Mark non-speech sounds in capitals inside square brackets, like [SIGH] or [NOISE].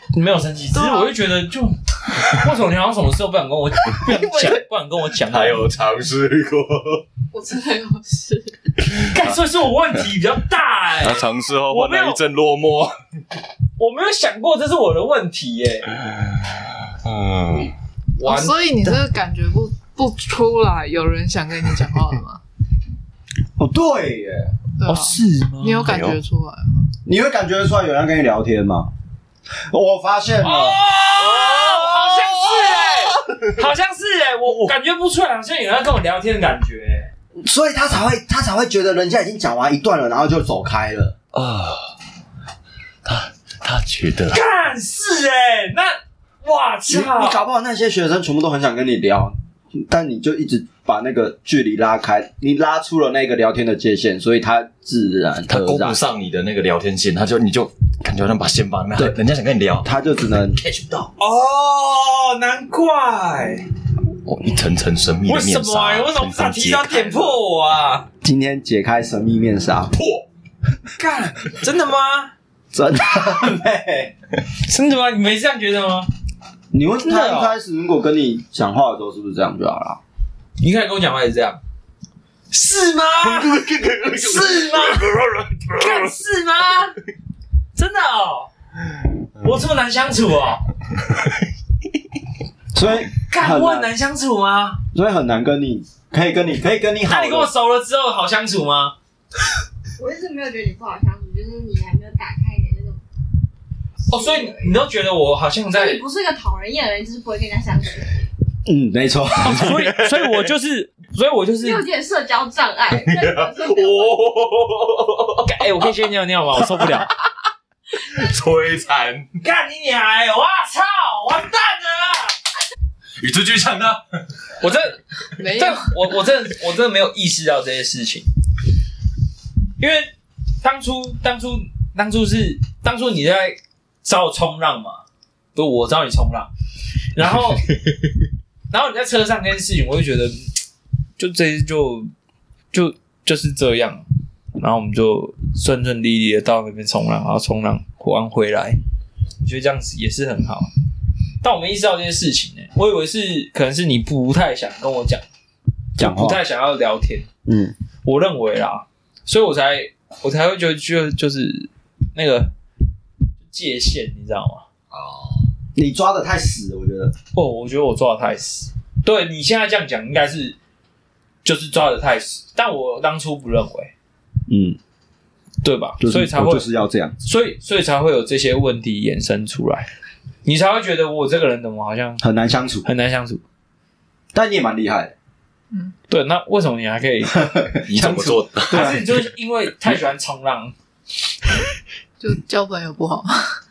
没有生气，只是我就觉得就。为什么你好像什么事都不想跟我不想讲，不想跟我讲？他有啊尝试过，我真的有事，干，所以是我问题比较大哎、 [LAUGHS] [LAUGHS] 他尝试后我换没有来一阵落寞。我没有想过这是我的问题耶、嗯，完哦所以你这个感觉 [LAUGHS] 不不出来，有人想跟你讲话了吗？ [LAUGHS] 哦，对耶，对啊，吗你有感觉出来吗？你会感觉得出来有人跟你聊天吗？我发现哦，了，好像是哎、好像是哎、我我感觉不出来，好像有人要跟我聊天的感觉、欸。所以他才会他才会觉得人家已经讲完一段了，然后就走开了。啊，他他觉得干是哎、那哇你你操！搞不好那些学生全部都很想跟你聊，但你就一直把那个距离拉开，你拉出了那个聊天的界限，所以他自然他而勾不然上你的那个聊天线，他就你就感觉好像把线绑那，对人家想跟你聊，他他就只能 catch 不到。哦，难怪哦，一层层神秘的为什面么、纱，啊？为什么层不层把提早揭开点破我啊？今天解开神秘面纱，破？干，真的吗？真 [LAUGHS] 的妹。真的吗？你没这样觉得吗？你问真的他哦一开始如果跟你讲话的时候是不是这样就好了？你一开始跟我讲话也是这样，是吗？是吗？干是吗？真的哦，我这么难相处哦，所以干很我很难相处吗？所以很难跟你，可以跟你，可以跟你好那的。你跟我熟了之后好相处吗？我一直没有觉得你不好相处，就是你还没有打开你的那种。哦，所以你都觉得我好像在你，不是个讨人厌的人，就是不会跟人家相处，嗯，没错，哦所以所以我就是，所以我就是你有点社交障 [LAUGHS] 碍。哦， [LAUGHS] 干哎、我可以先尿尿吗？我受不了。摧残！干你娘、欸！我操，完蛋了！与之俱强的， [LAUGHS] 我真没有但，我我真的我真的没有意识到这些事情，因为当初当初当初是当初你在找我冲浪嘛，不，我找你冲浪，然后然后你在车上这件事情，我就觉得就这就就就是这样，然后我们就顺顺利利的到那边冲浪，然后冲浪玩回来，我觉得这样子也是很好。但我没意识到这件事情呢、我以为是可能是你不太想跟我讲。 [LAUGHS] 讲 [LAUGHS] 不话，太想要聊天，嗯，我认为啦，所以我才我才会觉得就就是那个界限，你知道吗？你抓的太死，我觉得。哦，我觉得我抓的太死。对你现在这样讲，应该是就是抓的太死，但我当初不认为，嗯，对吧？就是所以才我会就，是要这样，所以所以才会有这些问题衍生出来，你才会觉得我这个人怎么好像很难相处，很难相处。但你也蛮厉害的。对，那为什么你还 [LAUGHS] 可以？你怎么做的？啊还是你就是因为太喜欢冲浪？就交朋友不好。